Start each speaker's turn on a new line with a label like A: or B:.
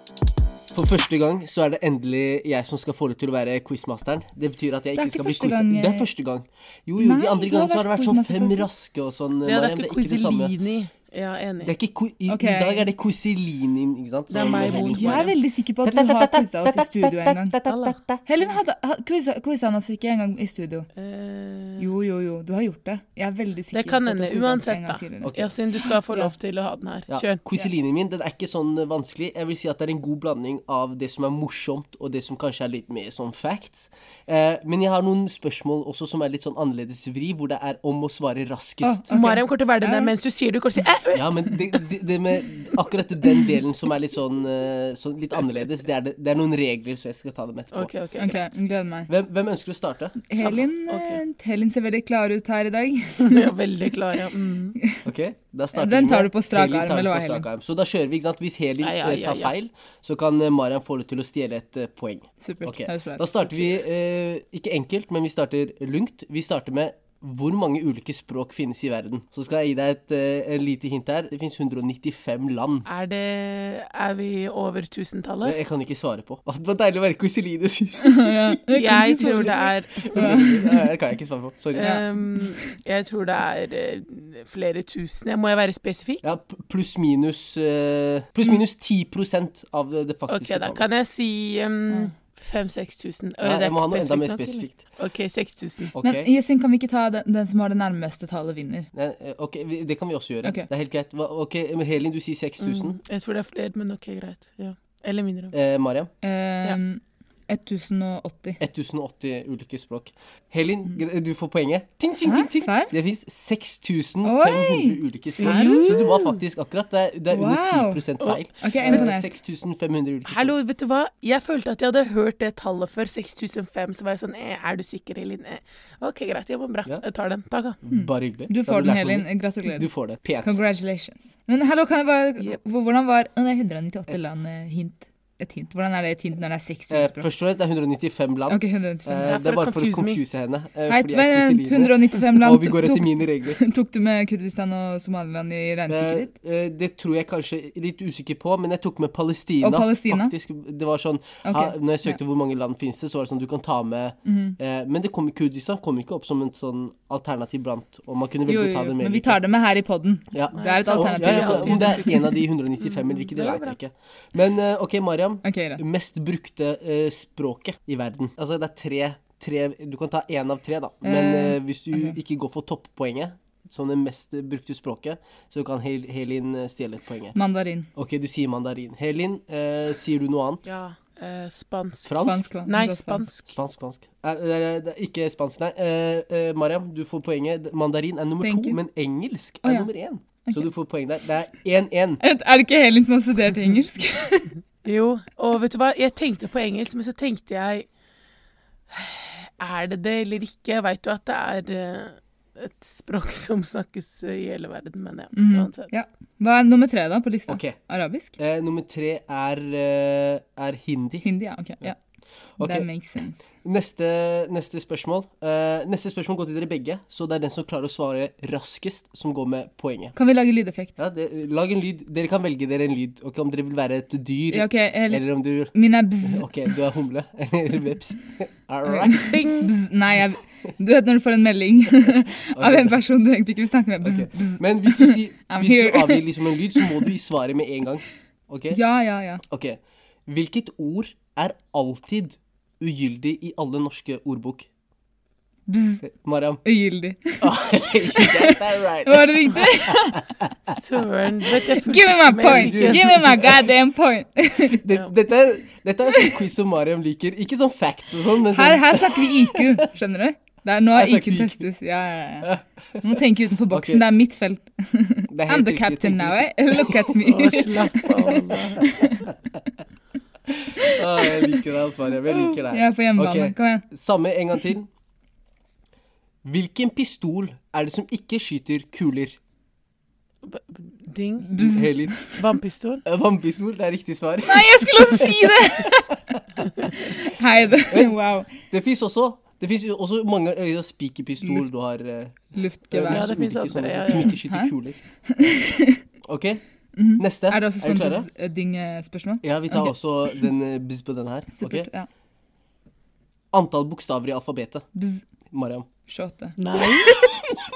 A: For første gang så er det endelig jeg som skal få det til å være quizmasteren. Det betyr at jeg
B: Det er
A: ikke,
B: ikke
A: skal bli
B: første
A: quiz...
B: gang, eh.
A: Det er første gang. Jo, jo,
B: Nei,
A: de andre
B: du har
A: gangene så har det
B: vært
A: vært sånn
B: quizmaster
A: fem
B: før.
A: raske og sånn.
C: Det er
A: Mariam,
C: ikke
A: det samme.
C: Kviselini. Ja,
A: Det
C: enig.
A: er ikke qui- i,
B: Ok.
A: I dag er det Quisilinin, ikke sant?
C: Det er meg mot
B: Jeg er veldig sikker på at du har quiza oss i studio en gang. Helen hadde ha- quiza quiza oss ikke en gang i studio.
C: Eh,
B: Jo, jo, jo. Du har gjort det. Jeg er veldig sikker.
C: Det kan
B: på at du
C: hende.
B: quiza oss en
C: Uansett,
B: gang
C: da.
B: tidligere.
A: Ok.
C: Yasin, du skal få
B: Ja.
C: lov til å ha den her.
A: Ja,
C: Kjør.
A: Quisilinin min den er ikke sånn eh, vanskelig. Jeg vil si at det er en god blanding av det som er morsomt, og det som kanskje er litt mer sånn facts. Eh, men jeg har noen spørsmål også som er litt sånn annerledes vri, hvor det er om å svare raskest.
B: Ok.
C: Mariam kommer til å være den der mens du sier det. Du kommer til å si eh,
A: Ja, men det, det, det med akkurat den delen som er litt sånn, eh, sånn litt annerledes, det er, det, det er noen regler, så jeg skal ta dem etterpå.
C: OK, Eh! OK.
B: Ok, jeg gleder meg.
A: Hvem, hvem ønsker å starte?
B: Helin,
C: ok.
B: eh, Helin ser veldig klar ut her i dag.
C: Vi er veldig klar, ja. Mm.
A: Ok, da starter
B: Den
A: vi med
B: tar du på strak
A: Helin
B: arm,
A: tar du
B: eller
A: på
B: hva, Helin?
A: strak arm. Så da kjører vi, ikke sant. Hvis Helin
C: Ja, ja,
A: eh,
C: ja,
A: tar
C: ja.
A: feil, så kan eh, Mariam få det til å stjele et eh, poeng.
B: Supert.
A: Ok,
B: Høres bra ut.
A: Da starter vi eh, ikke enkelt, men vi starter lungt. Vi starter med hvor mange ulike språk finnes i verden? Så skal jeg gi deg et eh, en lite hint her. Det finnes 195 land.
C: Er det Er vi over
A: Det-
C: tusentallet?
A: Jeg kan ikke svare på. Det var deilig å være Quiseline, sier
B: Ja, jeg kan
C: Jeg
B: ikke
C: tror det
B: svare.
C: er
A: Nei, Det kan jeg ikke svare på. Sorry.
C: ehm, Jeg tror det er eh, flere tusen. Jeg må jeg være spesifikk?
A: Ja, p- pluss minus eh, Pluss minus 10 av det, det
C: OK,
A: faktiske
C: da
A: tallet.
C: kan jeg si um, 5000-6000.
A: Nei, jeg må ha noe enda mer spesifikt.
C: OK, 6000.
A: Ok,
B: Men Yasin, kan vi ikke ta den, den som har det nærmeste tallet, vinner?
A: Nei, eh, ok, vi- det kan vi også gjøre.
B: Ok.
A: Det er helt greit. Hva- Ok, men Helin, du sier 6000.
C: Mm, jeg tror det er flere, men OK, greit. Ja. Eller
B: Mm.
C: mindre.
A: Eh, Mariam,
B: Ehm, 1080.
A: 1080 ulike språk. Helin, gre- du får poenget. Ting, ting, ting, ting.
B: Mm. Serr?
A: Det fins 6500
B: Oi!
A: ulike
B: Serr?
A: språk. Så du var faktisk akkurat Det er, det er
B: Wow.
A: under 10 feil.
B: OK, jeg er
A: Men
B: imponert.
A: 6500 ulike språk.
C: Hallo, vet du hva? Jeg følte at jeg hadde hørt det tallet før. 6005. Så var jeg sånn eh, Er du sikker, Elin? Eh, OK, greit. Ja, men bra.
A: Ja.
C: Jeg tar den. Takk, da.
A: Mm. Bare hyggelig.
B: Du
A: Da
B: får
A: har
B: den,
A: lært noe
B: Helin.
A: nytt.
B: Gratulerer.
A: Du får det. Pent.
B: Congratulations. Men hallo, kan jeg bare
C: Yep.
B: hvor- Hvordan var Å, det er 198 land eh, hint? Et hint. Hvordan er det et hint når det er 6000
A: Eh,
B: språk?
A: først og fremst, det er 195 land.
B: OK, 195.
A: Eh,
C: er
A: det
C: for
A: er
C: å
A: bare for å
C: confuse me.
A: confuse henne. eh,
B: Hei,
A: fordi jeg er
B: vent,
A: Kviseline,
B: 195 land.
A: Og vi går etter
B: Tok,
A: mine regler.
B: tok du med Kurdistan og Somaliland i regnestykket
A: Eh,
B: ditt?
A: eh, det tror jeg kanskje Litt usikker på, men jeg tok med Palestina.
B: Og Palestina?
A: Faktisk, det var sånn
B: Ok, Mhm.
A: ha, Når jeg søkte hvor mange land finnes det, så var det sånn du kan ta med eh, Men det kom, Kurdistan kom ikke opp som en sånn alternativ blant, og man kunne
B: Jo,
A: velge
B: jo,
A: å ta det
B: jo,
A: med.
B: men
A: eller
B: vi tar det med her i poden.
A: ikke. ja.
B: Det er et
C: sant.
B: alternativ.
A: Ja, ja,
C: alltid.
A: om det er en av de 195 eller ikke, det
C: Det er
A: vet jeg ikke. Men eh, OK, Mariam.
B: OK, greit.
A: Mest brukte eh, språket i verden. Altså, det er tre, tre Du kan ta én av tre, da. Men
B: Eh,
A: eh, hvis du ikke går for toppoenget, som det mest brukte språket, så kan Hel Helin eh, stjele et poenget.
B: Mandarin.
A: OK, du sier mandarin. Helin, eh, sier du noe annet?
C: Ja. eh, spansk.
A: Fransk?
B: Spansk. da.
C: Nei,
B: Det var
C: spansk.
A: Spansk, spansk. Eh, eh, det er ikke spansk, nei. Eh, eh, Mariam, du får poenget. D- Mandarin er nummer
B: Thank
A: to,
B: you.
A: men engelsk
B: Å,
A: er
B: ja.
A: nummer én. Så du får poeng der. Det er 1-1.
B: Vent, Er det ikke Helin som har studert engelsk?
C: Jo. Og vet du hva? Jeg tenkte på engelsk, men så tenkte jeg Er det det eller ikke? Jeg veit jo at det er eh, et språk som snakkes eh, i hele verden, men ja.
B: Mhm.
C: Uansett.
B: ja. Hva er nummer tre da på lista?
A: Ok.
B: Arabisk?
A: Eh, nummer tre er, eh, er hindi.
B: Hindi, ja. OK. Ja.
A: Ok.
B: That makes sense.
A: Neste, neste spørsmål. Eh, neste spørsmål går til dere begge, så det er den som klarer å svare raskest, som går med poenget.
B: Kan vi lage lydeffekt?
A: Ja, det, lag en lyd. Dere kan velge dere en lyd. Ok, om dere vil være et dyr,
B: Ja, OK, Helin.
A: eller om du
B: Min er bzz.
A: Ok, du er humle eller veps. All right.
C: Bing!
B: Bzz, nei, jeg, du vet når du får en melding av en person du egentlig ikke vil snakke med. Bzz,
A: Ok.
B: bzz.
A: Men hvis du, sier-
B: I'm
A: hvis du
B: here.
A: avgir liksom en lyd, så må du gi svaret med en gang. Ok?
B: Ja, ja, ja.
A: Ok. Hvilket ord er alltid ugyldig i alle norske ordbok?
B: Bzz.
A: Mariam.
B: Ugyldig.
A: That's all right.
B: Var det riktig?
C: Søren. Vet jeg fulgte
B: Give me my
C: ikke med.
B: point! Give me my goddamn point!
A: Altså- Det, dette, er, dette er sånn quiz som Mariam liker. Ikke sånn facts og sånn, men
B: Her,
A: sånn
B: her snakker vi IQ, skjønner du? Det er nå
A: Her
B: IQ
A: snakker vi IQ.
B: testes. Ja, ja, ja. Må tenke utenfor boksen.
A: Ok.
B: Det er mitt felt.
A: det
B: I'm
A: er helt
B: the eh?
A: riktig,
B: captain
A: tenker
B: now,
A: du.
B: eh? Look at me.
C: Å, slapp av. Ola.
A: Ah, jeg liker deg, Asfaria. Jeg liker deg.
B: Jeg er på hjemmebane.
A: Ok.
B: Kom igjen.
A: Samme en gang til. Hvilken pistol er det som ikke skyter kuler?
C: B- b- Ding.
A: Helin.
C: Vannpistol.
A: Eh, Vannpistol, det er riktig svar.
B: Nei, jeg skulle også si det! Hei, det. Wow.
A: Det fins også det finnes jo også mange øyne spikerpistol du har eh,
B: Luftgevær.
C: Ja, det
A: som
C: finnes
A: ikke
C: andre,
A: sånne-
C: ja, ja.
A: Som ikke skyter
B: Hæ?
A: kuler. OK, neste.
B: Er det også
A: er
B: sånn
A: du klare?
B: dis- ding-spørsmål?
A: Ja, vi tar
B: Ok.
A: også den eh, bzz på den her. ok?
B: eh, Supert. Ja.
A: Antall bokstaver i alfabetet.
B: Bzz.
A: Mariam.
B: 28.
C: Nei.